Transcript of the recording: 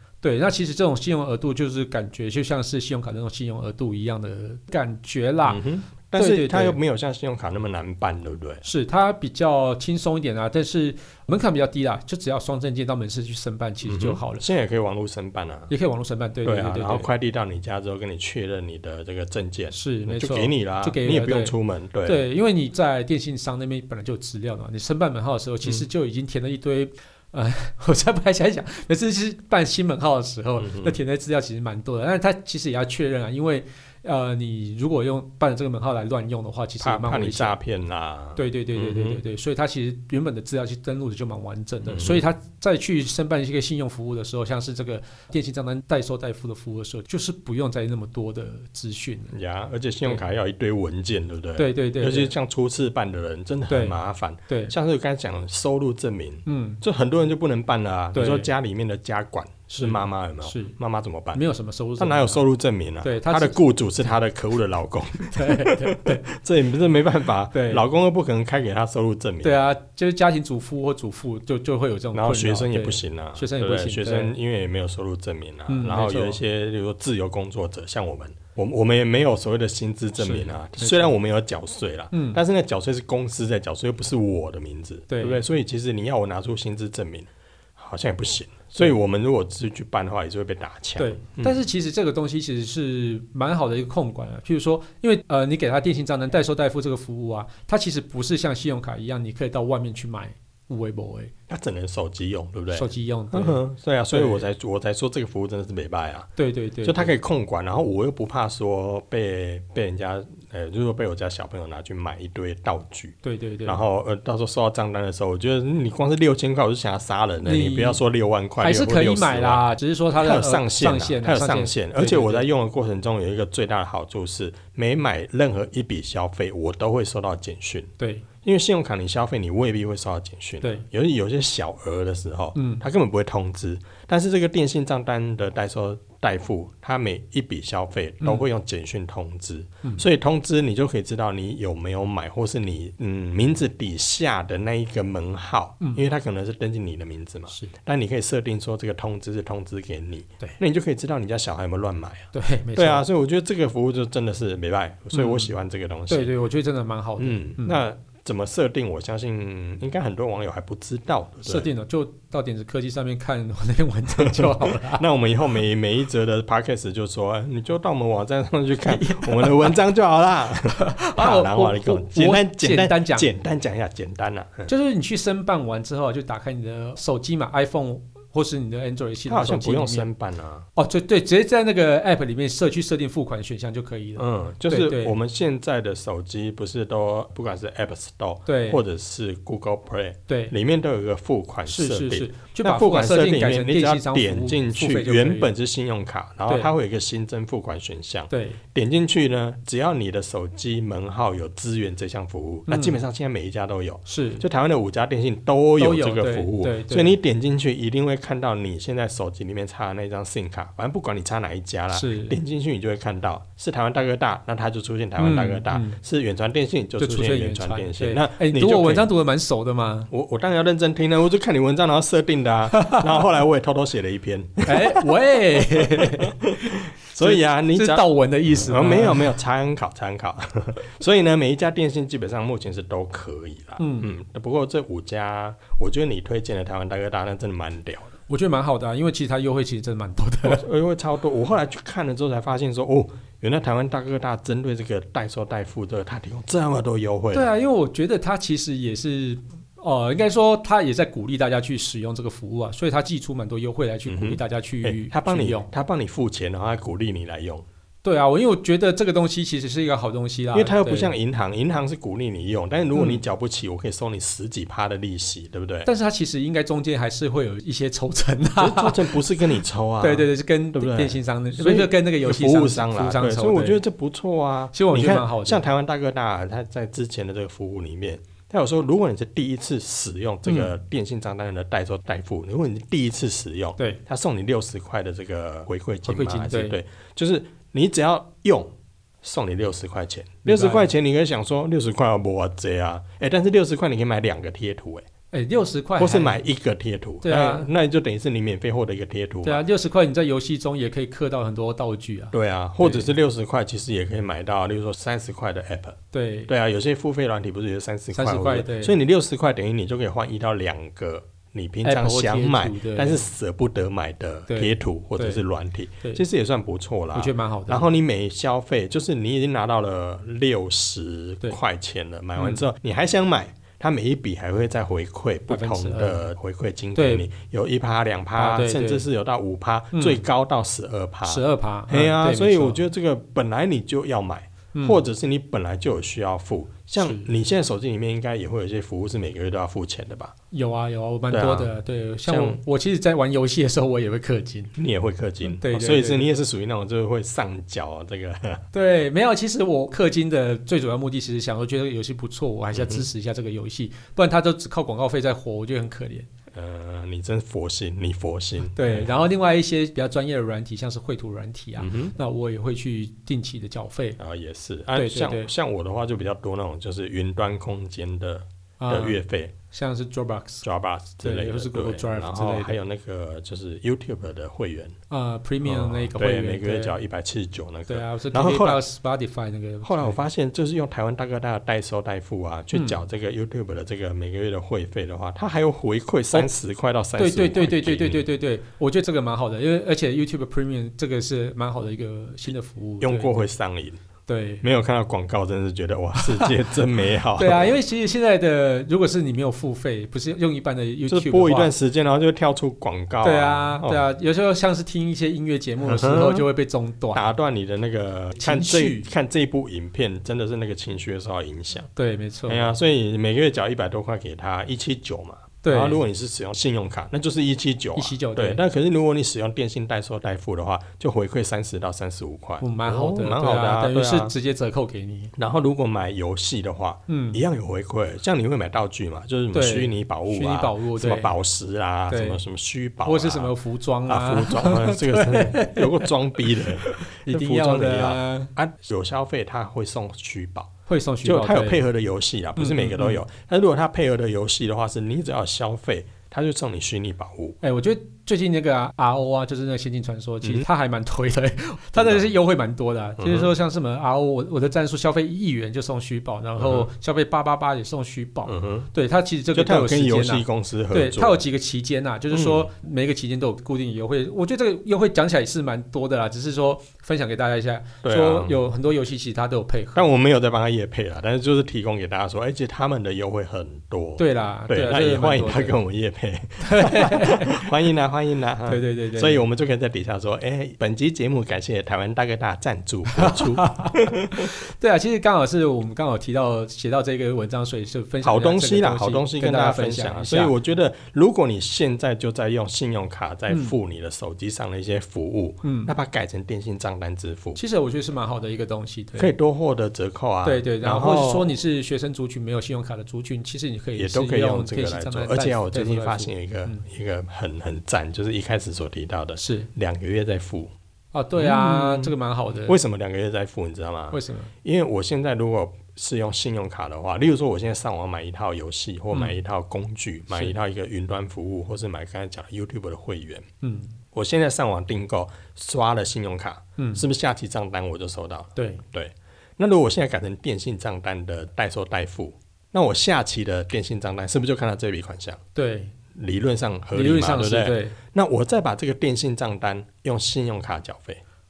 对，那其实这种信用额度就是感觉就像是信用卡那种信用额度一样的感觉啦。嗯哼，但对是对它对又没有像信用卡那么难办，对不对？是它比较轻松一点啊，但是门槛比较低啦，就只要双证件到门市去申办其实就好了，嗯哼现在也可以网络申办啊，也可以网络申办。对对啊，对然后对快递到你家之后，跟你确认你的这个证件，是没就错，给你啦，就给你也了不用对出门，对对，因为你在电信商那边本来就有资料嘛，你申办门号的时候，其实就已经填了一堆。呃， 我再不太想一想，每次是办新门号的时候嗯哼，那填的资料其实蛮多的，但是它其实也要确认啊，因为呃，你如果用办了这个门号来乱用的话，其实也怕怕蛮你危险诈的。骗啦，对对对对嗯对对哼对，所以它其实原本的资料去登录的就蛮完整的，嗯哼所以它再去申办一些信用服务的时候，像是这个电信账单代收代付的服务的时候，就是不用再那么多的资讯了。呀，而且信用卡要一堆文件，对不对？，对对对，尤其对是像初次办的人，真的很对麻烦。对，像是刚才讲收入证明，嗯，就很多人就不能办了啊。对你说家里面的家管是妈妈有没有？是妈妈怎么办？没有什么收入，她哪有收入证明啊？对她她的只雇主是她的可恶的老公， 对对 这也这没办法。对老公又不可能开给她收入证明。对啊，就是家庭主妇或主妇就就会有这种困扰，然后学生也不对，行啊，学生也对不不对行学生因为也没有收入证明啊。嗯然后没错有一些，比如说自由工作者，像我们，我们我们也没有所谓的薪资证明啊。是没错虽然我们有缴税啦，嗯但是那缴税是公司在缴税，又不是我的名字，对不对？所以其实你要我拿出薪资证明，好像也不行。所以我们如果自己去办的话，也是会被打枪。对，但是其实这个东西其实是蛮好的一个控管啊。譬如说，因为呃，你给他电信账单代收代付这个服务啊，它其实不是像信用卡一样，你可以到外面去买五维博维它只能手机用，对不对？手机用。对嗯哼，对啊，所以我才我才说这个服务真的是没败啊。对对对，就他可以控管，然后我又不怕说被被人家，呃，就是说被我家小朋友拿去买一堆道具，对对对，然后呃，到时候收到账单的时候，我觉得你光是六千块我就想要杀人了，你你不要说六万块，还是6可以买。或60万啦，只是说它它的有呃上限啊，上限啊它有上上限，对而且对我在对用的过程中有一个最大的好处是，每买任何一笔消费，我都会收到简讯。对因为信用卡你消费，你未必会收到简讯。啊对，有有些小额的时候，嗯他根本不会通知。但是这个电信账单的代收代付，它每一笔消费都会用简讯通知，嗯所以通知你就可以知道你有没有买，或是你嗯名字底下的那一个门号，嗯因为它可能是登记你的名字嘛，是，但你可以设定说这个通知是通知给你，对那你就可以知道你家小孩有没有乱买啊。对没错，嗯对啊，所以我觉得这个服务就真的是没败，所以我喜欢这个东西。对对，我觉得真的蛮好的。嗯，那怎么设定？我相信应该很多网友还不知道。对不对设。定了，就到点子科技上面看我那篇文章就好 了。那我们以后每每一则的 podcast 就说，哎你就到我们网站上去 看我们的文章就好啦。好，我然后哎啊我你跟我我简单我单简单讲简单讲一下，简单啦。嗯就是你去申办完之后，就打开你的手机嘛，iPhone 或是你的 Android 系他统好手像机不里用面。申办啊，哦，对对，直接在那个 App 里面社区设定付款选项就可以了。嗯，就对是对我们现在的手机不是都不管是 App Store 对或者是 Google Play 对，里面都有一个付款是设是定，是，就那把付付款款设设定定里改面成你只要电信商服务点进去付费就可以了原本是信用卡，然后对它会有一个新增付款选项。对点进去呢，只要你的手机门号有支援这项服务，嗯那基本上现在每一家都有，是就台湾的五家电信都有都有这个服务对对，对所以你点进去一定会看到你现在手机里面插的那张 SIM 卡，反正不管你插哪一家啦，是点进去你就会看到是台湾大哥大，那它就出现台湾大哥大；嗯嗯是远传电信就就出出现现原传电信。对那哎，你你读就我可以。文章读的蛮熟的嘛 我我当然要认真听啊了，我就看你文章然后设定的 啊，然后后来我也偷偷写了一篇，哎喂，所以啊， 你这只是要。道文的意思吗？哦，没有，没有，参考参考。 所以呢，每一家电信基本上目前是都可以啦。嗯嗯，不过这五家，我觉得你推荐的台湾大哥大那真的蛮屌的，我觉得蛮好的啊，因为其实它优惠其实真的蛮多 的。我因为超多。我后来去看了之后才发现说，哦，原来台湾大哥大针对这个代收代付这个，它提供这么多优惠。对，啊，因为我觉得它其实也是，呃，应该说它也在鼓励大家去使用这个服务啊，所以它寄出蛮多优惠来去鼓嗯哼励大家去、哎，他帮去你用。，他帮你付钱，然后还鼓励你来用，对啊，我因为我觉得这个东西其实是一个好东西啦，因为他又不对像。银行，银行是鼓励你用，但是如果你嗯啊缴不起，我可以收你十几趴的利息，对不对？但是它其实应该中间还是会有一些抽成可是抽啊，成不是跟你抽啊， 对对对，是跟对不对电信商的，所以不是跟那个游戏服务商服啦，务商对，抽所以我对觉得这不错啊。其实我你觉得看，蛮好的啊像台湾大哥大，他在之前的这个服务里面，但有时候如果你是第一次使用这个嗯电信账单的代收代付，如果你是第一次使用，对，他送你六十块的这个回馈金回馈吗金还是对对，就是你只要用。送你六十块钱，六明白十块钱你可以想说六十块我不这啊，哎、但是六十块你可以买两个贴图、哎，哎，六十块还，或是买一个贴图，哎对啊那那你就等于是你免费获得一个贴图嘛，对啊，六十块你在游戏中也可以刻到很多道具啊。对啊，或者是六十块，其实也可以买到，例如说三十块的 app。对，对啊，有些付费软体不是有三十块？ 30块或者对所以你六十块等于你就可以换一到两个你平常 App 或想贴图买对但是舍不得买的对贴图或者是软体对，其实也算不错我啦觉。得蛮好的。啊然后你每消费，就是你已经拿到了六十对块钱了，买完之后你还想买，它每一笔还会再回馈不同的回馈金给对你，有一趴、两啊趴，对甚对至是有到五趴嗯，最高到十二趴。十二趴，哎呀、嗯对所以没错我觉得这个本来你就要买，嗯或者是你本来就有需要付。像是你现在手机里面应该也会有一些服务是每个月都要付钱的吧？有啊有啊，我蛮对啊多的。对，像我像我其实，在玩游戏的时候，我也会 氪金。你也会氪金，嗯对哦对所以对是你也是属于那种就是会上缴这个对，没有，其实我氪金的最主要目的，其实想说觉得这个游戏不错，我还是嗯要支持一下这个游戏，不然它都只靠广告费在活，我觉得很可怜。呃，你真佛心，你佛心。对，然后另外一些比较专业的软体，像是绘图软体啊，啊嗯哼。那我也会去定期的缴费啊，也是啊，对对对像像我的话就比较多那种，就是云端空间的啊的，月费像是 Dropbox ，Dropbox 之对类的，或是 Google 对 Drive 然之类后的还有那个就是 YouTube 的会员，啊哦，Premium 那个会对，员，每个月对缴一百七十九那个，对啊，我是然后后来 KKBOX Spotify 那个，后来我发现，就是用台湾大哥大的代收代付嗯啊，去缴这个 YouTube 的这个每个月的会费的话，它还有回馈三十块到三对十。对对对对对对。对对，我觉得这个蛮好的，因为而且 YouTube Premium 这个是蛮好的一个新的服务，用对过会上瘾，对。 没有看到广告，真是觉得哇，世界真美好。对 啊，因为其实现在的，如果是你没有付费，不是用一般的 YouTube，就是的播一话段时间，然后就会跳出广告、对啊，对哦，啊，有时候像是听一些音乐节目的时嗯候，哼就会被中断。打断你的那个看情绪这看这一部影片，真的是那个情绪受到影响。对，没错哎。呀，所以每个月缴一百多块给他，一七九嘛。对然后如果你是使用信用卡，那就是一七九。啊179对对。但可是如果你使用电信代收代付的话，就回馈三十到三十五块嗯，，蛮好的，哦蛮对好的啊，啊等于对是啊直接折扣给你。然后如果买游戏的话，嗯一，样有回馈。像你会买道具嘛，就是什么对虚拟宝物啊，虚拟宝物什么对宝石啊，对什么什么虚宝、啊，或是什么服装啊服装 啊，这个真的有个装逼的一定服要装的也要啊，啊。有消费他会送虚宝，会送虚就报。他有对嗯配合的游戏啊，不是每个都有。但如果他配合的游戏的话，是你只要有消费，他就送你虚拟宝物。哎、我觉得最近那个、啊、RO 啊，就是那个《仙境传说》，其嗯实它还蛮推的、 它哦那个是优惠蛮多的啊、就是说像什么 RO，我我的战术消费一元就送虚宝，然后消费八八八也送虚宝、嗯哼，对，它其实这就个他都有时跟游间戏啊。公司合对，作，它有几个期间呐、啊，就是说嗯每一个期间都有固定优惠、我觉得这个优惠讲起来是蛮多的啦，只是说分享给大家一下，对啊说有很多游戏其实它都有配合。但我没有在帮他业配啦，但是就是提供给大家说，而且他们的优惠很多。对啦，对啊，那这个也欢迎蛮多他的跟我们业配， 欢迎啦，欢迎啦。对对对对，所以我们就可以在底下说，哎、本集节目感谢台湾大哥大赞助播出，对啊，其实刚好是我们刚好提到写到这个文章，所以就分享好一下这个东西啦，东好东西跟跟大家分分享啊。一所以下我觉得，如果你现在就在用信用卡在嗯付你的手机上的一些服务，嗯那把它改成电信账单支付，其实我觉得是蛮好的一个东西，对。可以多获得折扣啊。对对，然然后或者说你是学生族群没有信用卡的族群，其实你可以也是都可以用这个电信来账做单。而且啊代我最近代付发现一个、嗯一个很很赞，就是一开始所提到的，是两个月再付。哦，对啊，这个蛮好的。嗯为什么两个月再付？你知道吗？为什么？因为我现在如果是用信用卡的话，例如说我现在上网买一套游戏，嗯或买一套工具，买一套一个云端服务，或是买刚才讲的 YouTube 的会员，嗯，我现在上网订购，刷了信用卡，嗯是不是下期账单我就收到了？对，对。那如果我现在改成电信账单的代收代付，那我下期的电信账单是不是就看到这笔款项？对，理论上合理理嘛，论上是对不对？对。那我再把这个电信账单用信用卡缴费，